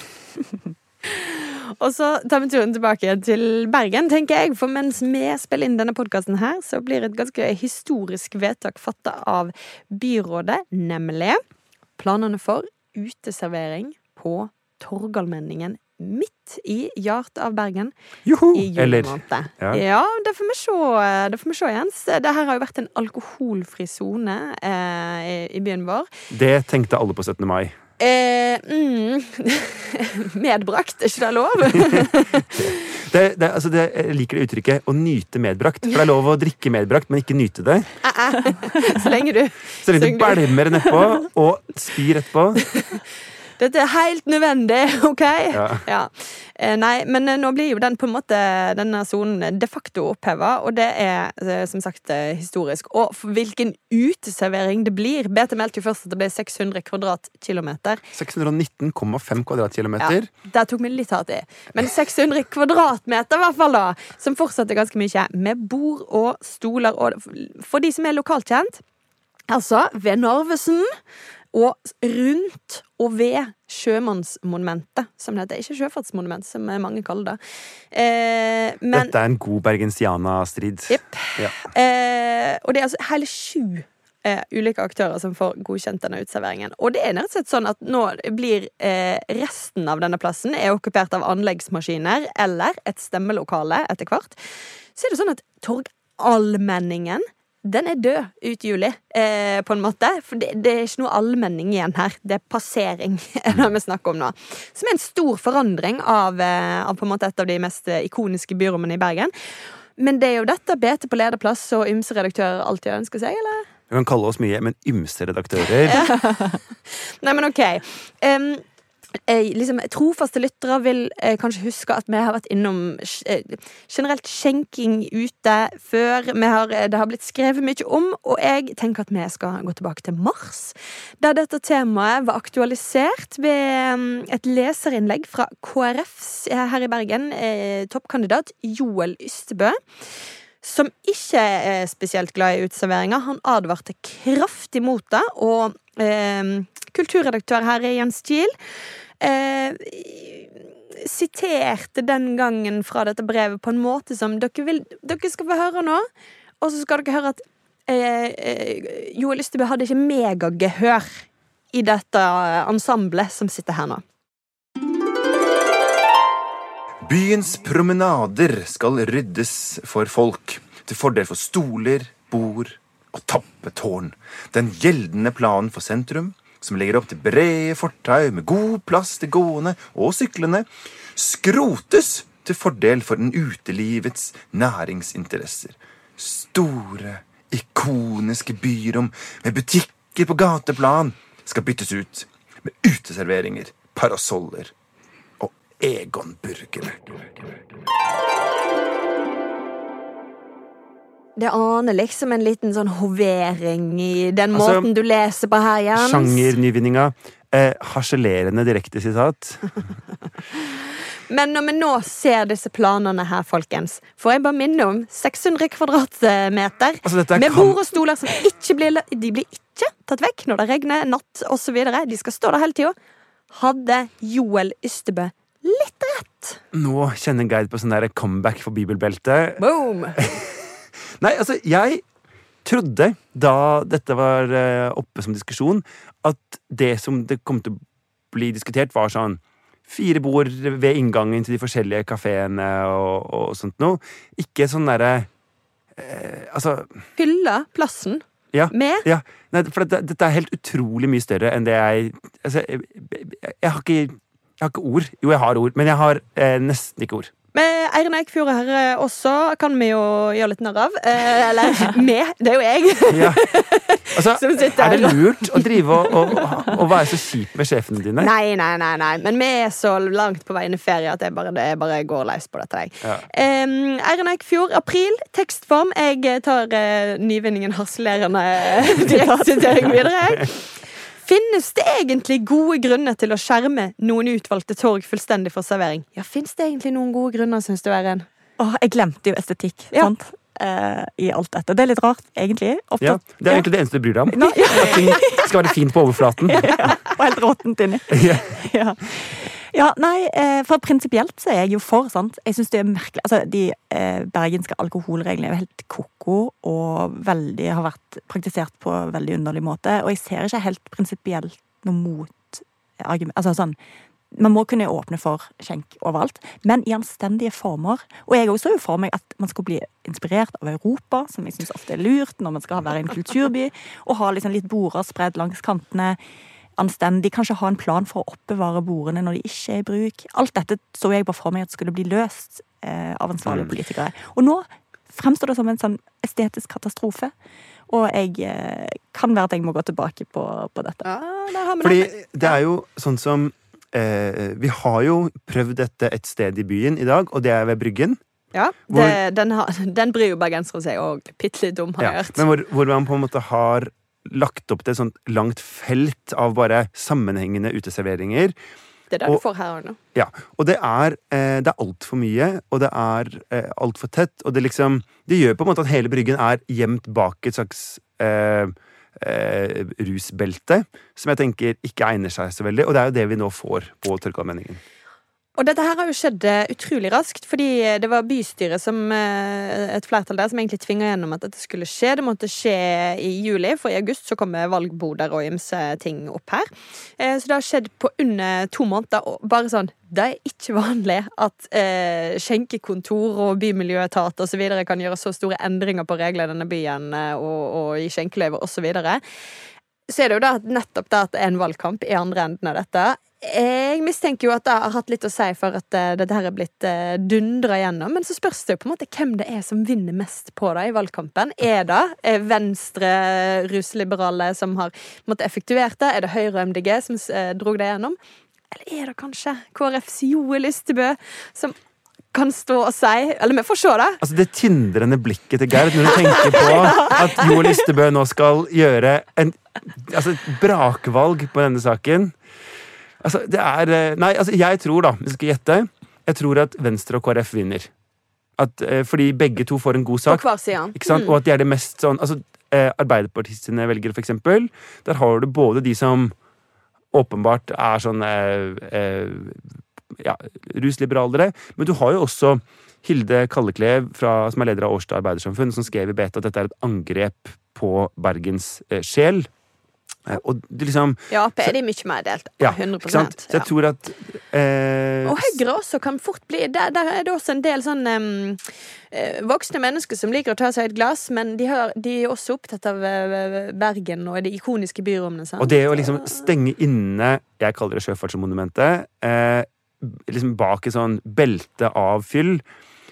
Og så tar vi turen tilbake igjen til Bergen, tenker jeg. For mens vi spiller inn denne podkasten her, så blir et ganske historisk vedtak fatta av byrådet, nemlig planene for uteservering på Torgallmenningen midt i hjertet av Bergen Joho! i juli Eller ja. Ja. det får vi se, det får vi se Jens. Det her har jo vært en alkoholfri sone eh, i, i byen vår. Det tenkte alle på 17. mai. Eh, mm, medbrakt, er ikke det lov? Det, det, altså det, jeg liker det uttrykket 'å nyte medbrakt'. For det er lov å drikke medbrakt, men ikke nyte det. Så lenge du Så lenge Så du bælmer nedpå og spyr etterpå. Dette er helt nødvendig, OK? Ja. ja. nei, men eh, nå blir jo den på en måte denne sonen de facto oppheva, og det er eh, som sagt eh, historisk. Og hvilken uteservering det blir BT meldte jo først at det ble 600 kvadratkilometer. 619,5 kvadratkilometer. Ja, Der tok vi litt hardt i. Men 600 kvadratmeter, i hvert fall, da. Som fortsatt er ganske mye. Med bord og stoler. Og for de som er lokalt kjent, altså ved Narvesen. Og rundt og ved Sjømannsmonumentet, som det heter. Ikke Sjøfartsmonument, som mange kaller det. Eh, men Dette er en god bergensiana-strid. Jepp. Ja. Eh, og det er altså hele sju eh, ulike aktører som får godkjent denne uteserveringen. Og det er rett og slett sånn at nå blir eh, resten av denne plassen er okkupert av anleggsmaskiner eller et stemmelokale etter hvert. Så er det sånn at Torgallmenningen den er død ut juli, eh, på en måte. For det, det er ikke noe allmenning igjen her. Det er passering er det vi snakker om nå. Som er en stor forandring av, eh, av på en måte et av de mest eh, ikoniske byrommene i Bergen. Men det er jo dette BT på lederplass og ymse redaktører alltid ønsker seg, eller? Vi kan kalle oss mye, men ymse redaktører. Nei, men ok. Em, eh, liksom, trofaste lyttere vil eh, kanskje huske at vi har vært innom eh, generelt skjenking ute før. Har, eh, det har blitt skrevet mye om, og jeg tenker at vi skal gå tilbake til mars. Der dette temaet var aktualisert ved em, et leserinnlegg fra KrFs eh, her i Bergen, eh, toppkandidat Joel Ystebø. Som ikke er spesielt glad i uteserveringer. Han advarte kraftig mot det, og eh, kulturredaktør her er Jens Kiel. Eh, siterte den gangen fra dette brevet på en måte som dere, vil, dere skal få høre nå. Og så skal dere høre at eh, eh, Joel Ystebø hadde ikke megagehør i dette ensemblet som sitter her nå. Byens promenader skal ryddes for folk, til fordel for stoler, bord og tappetårn. Den gjeldende planen for sentrum, som legger opp til brede fortau med god plass til gående og syklende, skrotes til fordel for den utelivets næringsinteresser. Store, ikoniske byrom med butikker på gateplan skal byttes ut med uteserveringer, parasoller og Egon-burgere. Det aner liksom en liten sånn hovering i den Altså, måten du leser på her, Jens. Sjangernyvinninga. Eh, harselerende direkte sitat. Men når vi nå ser disse planene her, folkens, får jeg bare minne om 600 kvadratmeter Altså, med bord og stoler som ikke blir, de blir ikke tatt vekk når det regner, natt osv. De skal stå der hele tida. Hadde Joel Ystebø litt rett? Nå kjenner Geir på sånn der comeback for bibelbeltet. Boom! Nei, altså, jeg trodde da dette var eh, oppe som diskusjon, at det som det kom til å bli diskutert, var sånn Fire bord ved inngangen til de forskjellige kafeene og, og sånt noe. Ikke sånn derre eh, Altså, Fylle plassen ja. med ja nei, for dette, dette er helt utrolig mye større enn det jeg Altså, jeg, jeg, jeg har ikke jeg har ikke ord. Jo, jeg har ord, men jeg har eh, nesten ikke ord. Men Eirin Eikfjord her eh, også kan vi jo gjøre litt narr av. Eh, eller med, det er jo jeg. Ja. Altså, Som er det lurt å drive og, og, og være så kjip med sjefene dine? Nei, nei, nei, nei. Men vi er så langt på vei inn i ferie at jeg bare, jeg bare går løs på dette. Jeg. Ja. eh, Eirin Eikfjord, april, tekstform. Jeg tar eh, nyvinningen harselerende direktesitering videre. jeg. Finnes det egentlig gode grunner til å skjerme noen utvalgte torg fullstendig for servering? Ja, Fins det egentlig noen gode grunner, syns du, Eirin? Åh, jeg glemte jo estetikk Ja. sant? Eh, i alt dette. Det er litt rart, egentlig. Ja, det er egentlig det eneste du bryr deg om. At ting skal være fint på overflaten. ja, og helt råttent inni. Ja. Ja. nei, eh, for prinsipielt så er jeg jo for, sant. Jeg syns det er merkelig Altså, de eh, bergenske alkoholreglene er helt ko-ko og veldig har vært praktisert på veldig underlig måte. Og jeg ser ikke helt prinsipielt noe motargument Altså sånn man må kunne åpne for skjenk overalt, men i anstendige former. Og jeg også så jo for meg at man skal bli inspirert av Europa, som jeg syns ofte er lurt når man skal være en kulturby, og ha liksom litt border spredd langs kantene. Anstendig. Kanskje ha en plan for å oppbevare bordene når de ikke er i bruk. Alt dette så jeg bare for meg at skulle bli løst eh, av ansvarlige politikere. Og nå fremstår det som en sånn estetisk katastrofe. Og jeg eh, kan være at jeg må gå tilbake på, på dette. Ja, Fordi det. det er jo sånn som eh, Vi har jo prøvd dette et sted i byen i dag, og det er ved Bryggen. Ja, hvor- den, har, den bryr jo bergensere seg òg bitte litt om, har Ja, hørt. men hvor, hvor man på en måte har lagt opp til et sånt langt felt av bare sammenhengende uteserveringer. Det er det og- du får her òg nå. Ja, og det er, eh, det er altfor mye, og det er eh, altfor tett. Og det liksom Det gjør på en måte at hele Bryggen er gjemt bak et slags eh, eh, rusbelte, som jeg tenker ikke egner seg så veldig. Og det er jo det vi nå får på Tørkeallmenningen. Og dette her har jo skjedd eh, utrolig raskt, fordi det var bystyret som eh, et flertall der som egentlig tvinga gjennom at dette skulle skje. Det måtte skje i juli, for i august så kommer valgboder og ymse ting opp her. Eh, Så det har skjedd på under to måneder, og bare sånn Det er ikke vanlig at eh, skjenkekontor og bymiljøetat osv. kan gjøre så store endringer på regler i denne byen eh, og, og gi skjenkeløyver osv. Så er det jo da nettopp det at det er en valgkamp i andre enden av dette. Jeg mistenker jo at det har hatt litt å si for at eh, dette her er blitt uh, dundra gjennom. Men så spørs det jo på en måte hvem det er som vinner mest på det i valgkampen. Er det eh, venstre rusliberale som har måttet effektuert det? Er det Høyre og MDG som dro drog det gjennom? Eller er det kanskje KrFs Joel Ystebø som kan stå og si Eller vi får se, da. Altså Det tindrende blikket til Gerd når du tenker på at Joel Ystebø nå skal gjøre en, altså et brakvalg på denne saken. Altså, det er eh, Nei, altså, jeg tror, da, hvis jeg skal gjette, jeg tror at Venstre og KrF vinner. At, eh, fordi begge to får en god sak. På hver side. Ikke sant? Og at de er det mest sånn altså, eh, Arbeiderpartiet sine velgere, for eksempel. Der har du både de som åpenbart er sånn eh, eh, ja, rusliberalere, men du har jo også Hilde Kalleklev, fra, som er leder av Årstad Arbeidersamfunn, som skrev i Beta at dette er et angrep på Bergens eh, sjel. Eh, og det liksom I Ap er de mye mer delt. Ja, 100 ikke sant? Så jeg tror at eh, Og Høyre også kan fort bli Der, der er det også en del sånn eh, voksne mennesker som liker å ta seg et glass, men de, har, de er også opptatt av eh, Bergen og de ikoniske byrommene. Sant? Og det å liksom stenge inne Jeg kaller det Sjøfartsmonumentet. Eh, liksom bak et sånn belte av fyll.